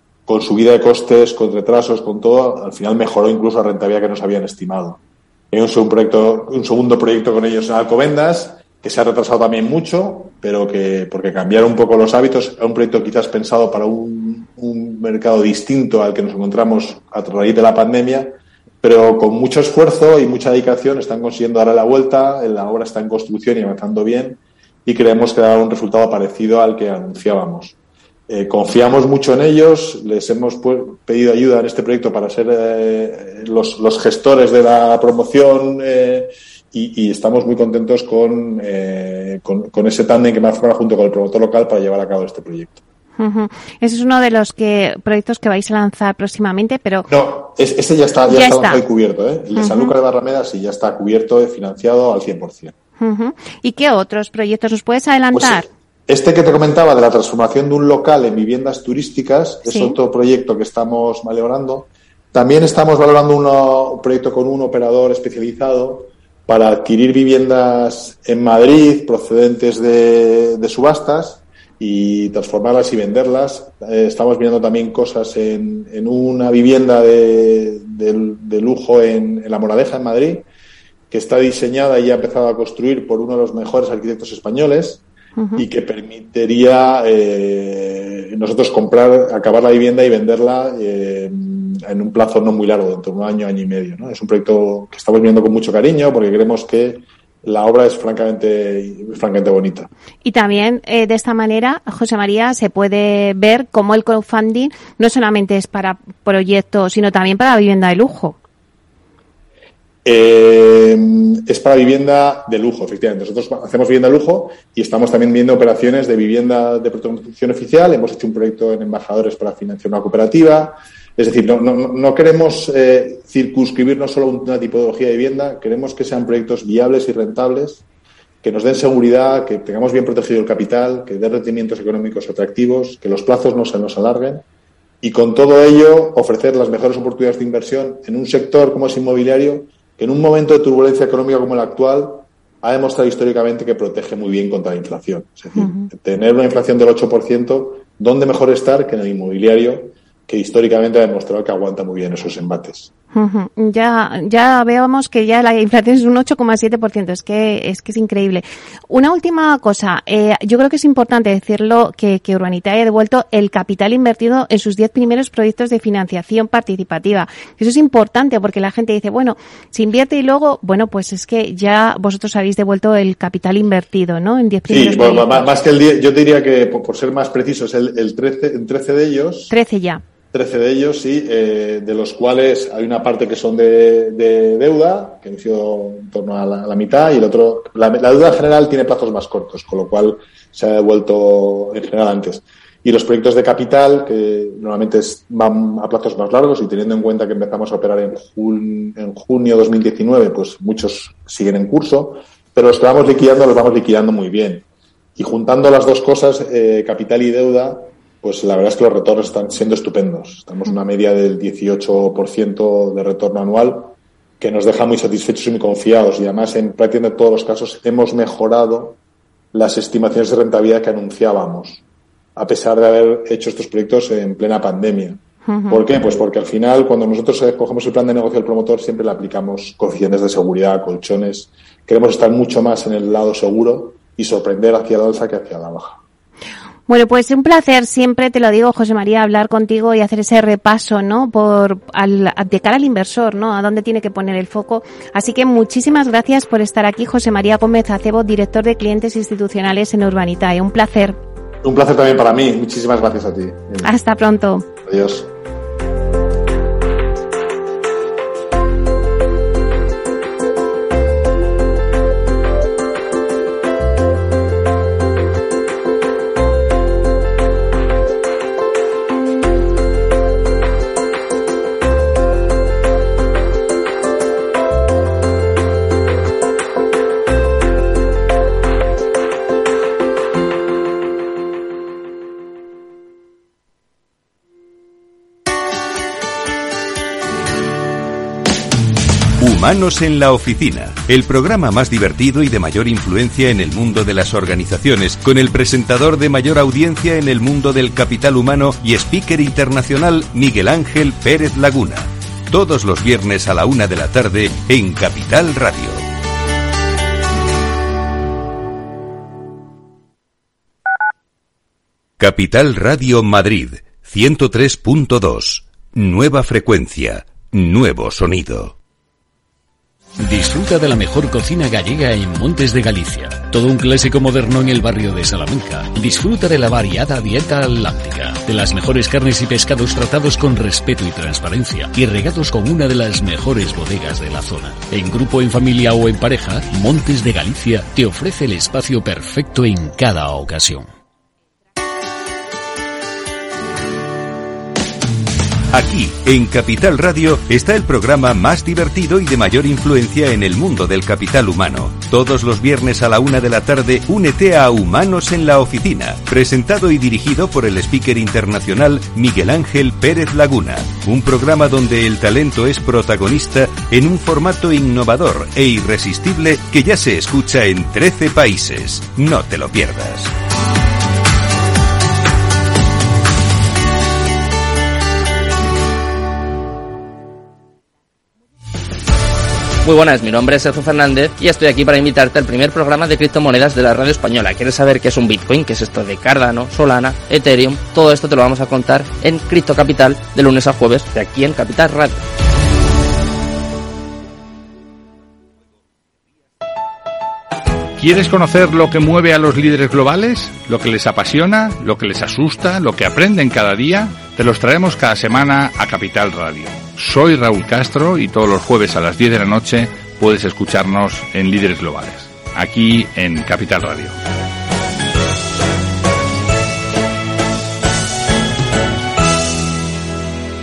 con subida de costes, con retrasos, con todo, al final mejoró incluso la rentabilidad que nos habían estimado. Hay un, proyecto, un segundo proyecto con ellos en Alcobendas que se ha retrasado también mucho, pero que porque cambiaron un poco los hábitos, es un proyecto quizás pensado para un, mercado distinto al que nos encontramos a raíz de la pandemia, pero con mucho esfuerzo y mucha dedicación están consiguiendo darle la vuelta, la obra está en construcción y avanzando bien y creemos que dará un resultado parecido al que anunciábamos. Eh, confiamos mucho en ellos, les hemos pedido ayuda en este proyecto para ser eh, los, los, gestores de la promoción eh, y, estamos muy contentos eh, con, con, ese tándem que me ha formado junto con el promotor local para llevar a cabo este proyecto. Ese es uno de los que proyectos que vais a lanzar próximamente, pero... No, este ya está, ya, está, cubierto. ¿eh? El de San Lucas de Barrameda sí ya está cubierto y financiado al 100%. ¿Y qué otros proyectos nos puedes adelantar? Pues, este que te comentaba de la transformación de un local en viviendas turísticas es otro proyecto que estamos valorando. También estamos valorando un proyecto con un operador especializado para adquirir viviendas en Madrid procedentes de, subastas y transformarlas y venderlas. Eh, estamos viendo también cosas en, en una vivienda de, lujo en, La Moradeja, en Madrid, que está diseñada y ha empezado a construir por uno de los mejores arquitectos españoles y que permitiría eh, nosotros comprar, acabar la vivienda y venderla. Eh, en un plazo no muy largo, dentro de un año, año y medio. ¿no? Es un proyecto que estamos viendo con mucho cariño porque creemos que la obra es francamente, francamente bonita. Y también eh, de esta manera, José María, se puede ver cómo el crowdfunding no solamente es para proyectos, sino también para vivienda de lujo. Eh, es para vivienda de lujo, efectivamente. Nosotros hacemos vivienda de lujo y estamos también viendo operaciones de vivienda de protección oficial. Hemos hecho un proyecto en embajadores para financiar una cooperativa. Es decir, no, no, no queremos eh, circunscribirnos solo a una tipología de vivienda, queremos que sean proyectos viables y rentables, que nos den seguridad, que tengamos bien protegido el capital, que den rendimientos económicos atractivos, que los plazos no se nos alarguen y con todo ello ofrecer las mejores oportunidades de inversión en un sector como es inmobiliario, que en un momento de turbulencia económica como el actual ha demostrado históricamente que protege muy bien contra la inflación. Es decir, tener una inflación del 8%, ¿dónde mejor estar que en el inmobiliario? Que históricamente ha demostrado que aguanta muy bien esos embates. Ya, ya veamos que ya la inflación es un 8,7%. Es que, es que es increíble. Una última cosa. Eh, yo creo que es importante decirlo que, que Urbanita haya devuelto el capital invertido en sus 10 primeros proyectos de financiación participativa. Eso es importante porque la gente dice, bueno, se invierte y luego, bueno, pues es que ya vosotros habéis devuelto el capital invertido, ¿no? En 10 primeros Sí, más, que el 10, yo diría que, por, ser más precisos, el, el 13, en 13 de ellos. 13 ya 13 de ellos, sí, eh, de los cuales hay una parte que son de, deuda, que han sido en torno a la, mitad, y el otro, la, deuda general tiene plazos más cortos, con lo cual se ha devuelto en general antes. Y los proyectos de capital, que normalmente van a plazos más largos, y teniendo en cuenta que empezamos a operar en, jun, en junio 2019, pues muchos siguen en curso, pero los que vamos liquidando los vamos liquidando muy bien. Y juntando las dos cosas, eh, capital y deuda, pues la verdad es que los retornos están siendo estupendos. Estamos en una media del 18% de retorno anual que nos deja muy satisfechos y muy confiados. Y además, en prácticamente todos los casos, hemos mejorado las estimaciones de rentabilidad que anunciábamos, a pesar de haber hecho estos proyectos en plena pandemia. ¿Por qué? Pues porque al final, cuando nosotros cogemos el plan de negocio del promotor, siempre le aplicamos coeficientes de seguridad, colchones. Queremos estar mucho más en el lado seguro y sorprender hacia la alza que hacia la baja. Bueno, pues un placer siempre, te lo digo, José María, hablar contigo y hacer ese repaso, ¿no? Por, al, de cara al inversor, ¿no? A dónde tiene que poner el foco. Así que muchísimas gracias por estar aquí, José María Gómez Acebo, director de clientes institucionales en Urbanitae. Un placer. Un placer también para mí. Muchísimas gracias a ti. Hasta pronto. Adiós. Humanos en la Oficina, el programa más divertido y de mayor influencia en el mundo de las organizaciones, con el presentador de mayor audiencia en el mundo del capital humano y speaker internacional Miguel Ángel Pérez Laguna. Todos los viernes a la una de la tarde en Capital Radio. Capital Radio Madrid, 103.2. Nueva frecuencia, nuevo sonido. Disfruta de la mejor cocina gallega en Montes de Galicia. Todo un clásico moderno en el barrio de Salamanca. Disfruta de la variada dieta atlántica, de las mejores carnes y pescados tratados con respeto y transparencia y regados con una de las mejores bodegas de la zona. En grupo, en familia o en pareja, Montes de Galicia te ofrece el espacio perfecto en cada ocasión. Aquí, en Capital Radio, está el programa más divertido y de mayor influencia en el mundo del capital humano. Todos los viernes a la una de la tarde, únete a Humanos en la Oficina, presentado y dirigido por el speaker internacional Miguel Ángel Pérez Laguna. Un programa donde el talento es protagonista en un formato innovador e irresistible que ya se escucha en 13 países. No te lo pierdas. Muy buenas, mi nombre es Sergio Fernández y estoy aquí para invitarte al primer programa de criptomonedas de la radio española. ¿Quieres saber qué es un Bitcoin? ¿Qué es esto de Cardano, Solana, Ethereum? Todo esto te lo vamos a contar en Cripto Capital de lunes a jueves de aquí en Capital Radio. ¿Quieres conocer lo que mueve a los líderes globales? ¿Lo que les apasiona? ¿Lo que les asusta? ¿Lo que aprenden cada día? Te los traemos cada semana a Capital Radio. Soy Raúl Castro y todos los jueves a las 10 de la noche puedes escucharnos en Líderes Globales, aquí en Capital Radio.